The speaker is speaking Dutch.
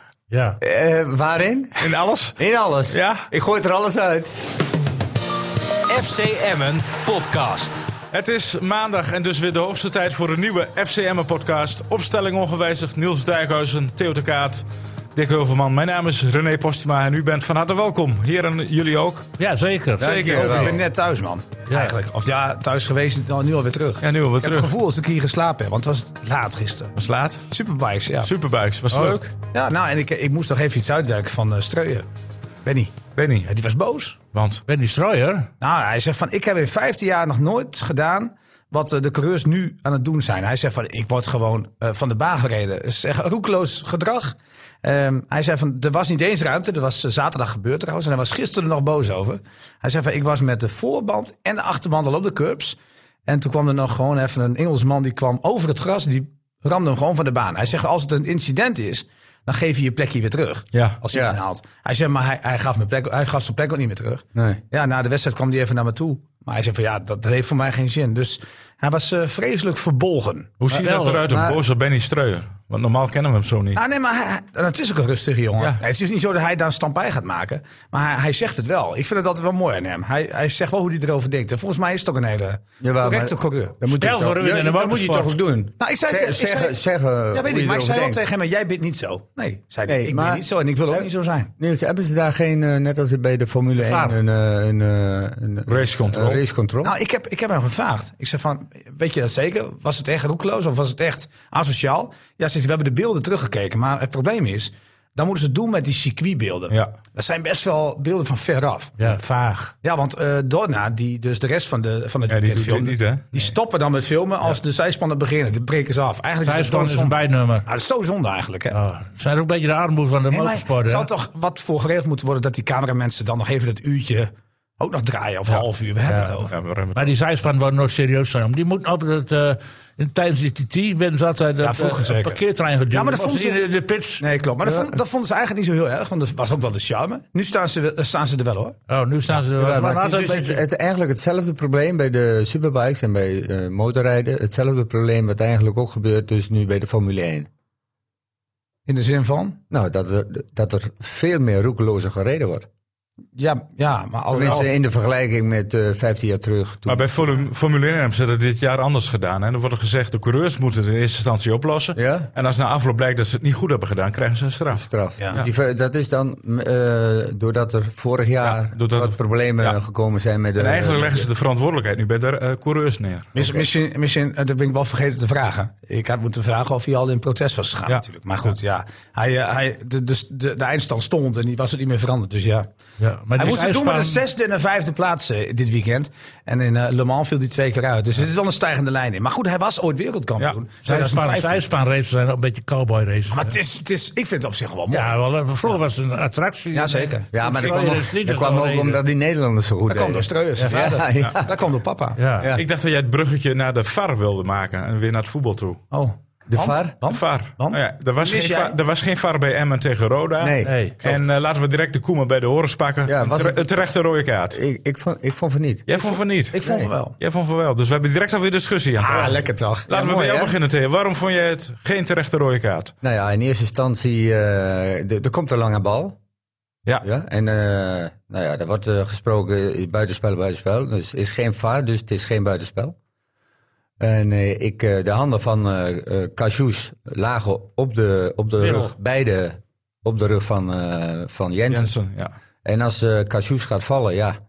Ja. Eh, waarin? In alles? In alles. Ja. Ik gooi het er alles uit. FC Emmen podcast. Het is maandag en dus weer de hoogste tijd voor een nieuwe FCM-podcast. Opstelling ongewijzigd, Niels Dijkhuizen, Theo de Kaat, Dick Heuvelman. Mijn naam is René Postma en u bent van harte welkom. Hier en jullie ook. ja, zeker. Zeker. Ik wel. ben net thuis, man. Ja. Eigenlijk. Of ja, thuis geweest, dan nu alweer terug. Ja, nu alweer ik heb terug. het gevoel als ik hier geslapen heb, want het was laat gisteren. Was laat. Superbikes, ja. Superbikes, was het Oh. leuk? Ja, nou, en ik, ik moest nog even iets uitwerken van eh Streuer. Benny. Benny, Ja, die was boos. want Benny Strooier. Nou, hij zegt van, ik heb in 15 jaar nog nooit gedaan wat eh, de coureurs nu aan het doen zijn. Hij zegt van, ik word gewoon eh, van de baan gereden. Het is echt roekeloos gedrag. Ehm, hij zei van, er was niet eens ruimte. Dat was eh, zaterdag gebeurd trouwens. En hij was gisteren nog boos over. Hij zei van, ik was met de voorband en de achterband al op de curbs. En toen kwam er nog gewoon even een Engelsman die kwam over het gras. Die ramde hem gewoon van de baan. Hij zegt, als het een incident is, dan geef je je plekje weer terug. Ja. Als hij Ja. hem haalt. Hij zei, maar hij, hij, gaf mijn plek, hij gaf zijn plek ook niet meer terug. Nee. Ja, na de wedstrijd kwam hij even naar me toe. Maar hij zei van ja, dat, dat heeft voor mij geen zin. Dus hij was eh, vreselijk verbolgen. hoe ziet dat wel, eruit, een maar- boze Benny Streuer? Want normaal kennen we hem zo niet. Ah nee, maar hij, hij- het is ook een rustige jongen. Ja. Nee, het is niet zo dat hij daar een stampij gaat maken. Maar hij, hij zegt het wel. Ik vind het altijd wel mooi aan hem. Hij, hij zegt wel hoe hij erover denkt. En volgens mij is het ook een hele Jawel, correcte maar- coureur. Dan moet je Stel het voor toch- een winnende ja, dat moet je motorsport. toch ook doen. Nou, ik zei het- Zeg- ik zei- zeggen, zeggen. Ja, weet ik. Maar ik zei wel tegen hem, jij bent niet zo. Nee, zei hij. Nee, ik ben maar- niet zo en ik wil ook niet zo zijn. Niels, hebben ze daar geen, eh, net als bij de Formule 1, Vader. een, eh, een, eh, een Race control. een race control? Nou, ik heb, ik heb hem gevraagd. Ik zei van, weet je dat zeker? Was het echt roekeloos of was het echt asociaal? Ja, zegt, hij, we hebben de beelden teruggekeken. Maar het probleem is, dan moeten ze het doen met die circuitbeelden. Ja. Dat zijn best wel beelden van veraf. Ja, vaag. Ja, want eh Dorna, die dus de rest van, de, van het Ja, die weekend doet dit filmde, niet, hè? die stoppen dan met filmen als de zijspannen beginnen. Die breken ze af. Eigenlijk is het Zijspan is een dus doodzonde. bijnummer. Ah, dat is zo zonde eigenlijk, hè? Oh, zijn ook een beetje de armoede van de Nee, maar motorsport. hè? zou toch wat voor geregeld moeten worden dat die cameramensen dan nog even dat uurtje ook nog draaien of een half uur? We hebben het over. Ja, we remmen. Maar die zijspan wordt nooit serieus genomen. Die moet op het, eh, in, tijdens die TT werden ze altijd dat, vroeger eh, een zeker. parkeertrein geduwd. Ja, maar dat Of vonden ze- in de, de pits. Nee, klopt. Maar dat, vond- dat vonden ze eigenlijk niet zo heel erg, want dat was ook wel de charme. Nu staan ze, wel- eh, staan ze er wel hoor. Oh, nu staan ze... Ja, maar maar het, altijd is een dus beetje- het- het- eigenlijk hetzelfde probleem bij de superbikes en bij eh, motorrijden. Hetzelfde probleem wat eigenlijk ook gebeurt dus nu bij de Formule 1. In de zin van? Nou, dat er, dat er veel meer roekelozer gereden wordt. Ja, ja maar al in al- Tenminste in de vergelijking met eh 15 jaar terug. Toen. Maar bij Formu- Formule 1 hebben ze dat dit jaar anders gedaan. En er wordt er gezegd, de coureurs moeten het in eerste instantie oplossen. Ja. En als na afloop blijkt dat ze het niet goed hebben gedaan, krijgen ze een straf. straf. Dus Ja. Die ver- dat is dan eh, doordat er vorig jaar doordat wat er- problemen ja. gekomen zijn met de. En eigenlijk leggen ze de verantwoordelijkheid nu bij de eh, coureurs neer. Miss- Misschien, misschien, eh, dat ben ik wel vergeten te vragen. Ik had moeten vragen of hij al in protest was gegaan Ja. natuurlijk. Maar goed, ja. Hij, eh, hij, de, de, de, de eindstand stond en die was er niet meer veranderd. Dus ja. Ja, maar die hij moest het doen met zijspan- de zesde en de vijfde plaats eh, dit weekend. En in eh, Le Mans viel hij twee keer uit. Dus er is wel een stijgende lijn in. Maar goed, hij was ooit wereldkampioen. Ja. Zijspan, 2015. zijspanraces zijn ook een beetje cowboy races. Maar het is, het is, ik vind het op zich wel mooi. Ja, wel, eh, vroeger was het een attractie. Ja, zeker. Ja, maar dat kwam, Strooier ook- is niet dat de kwam ook doorreden. omdat die Nederlanders zo goed dat kwam door deden. Streus, zijn Ja, vader. ja. Dat kwam door papa. Ja. Ja. Ik dacht dat jij het bruggetje naar de VAR wilde maken en weer naar het voetbal toe. Oh. De Want? VAR? Want? De VAR. Want? Nou ja, er, was Mis geen jij? VAR, er was geen VAR bij Emmen tegen Roda. Nee. Nee. En eh, laten we direct de Koeman bij de horens pakken. Ja, was Tere- het- Terechte rode kaart. Ik, ik, vond, ik vond van niet. Jij vond van niet. Ik vond het wel. Jij vond van wel. Dus we hebben direct alweer discussie aan Ah, tafel. lekker toch? Laten we mooi, bij jou hè? beginnen, Theo. Waarom vond je het geen terechte rode kaart? Nou ja, in eerste instantie, eh, de- er komt een lange bal. Ja. Ja? En eh, nou ja, er wordt eh, gesproken eh, buitenspel, buitenspel. Dus is geen vaar, dus het is geen buitenspel. En eh, ik, eh, de handen van eh eh Cajous lagen op de, op de Wimmel. rug, beide op de rug van, eh van Jensen. Jensen, ja. En als eh Cajous gaat vallen, ja.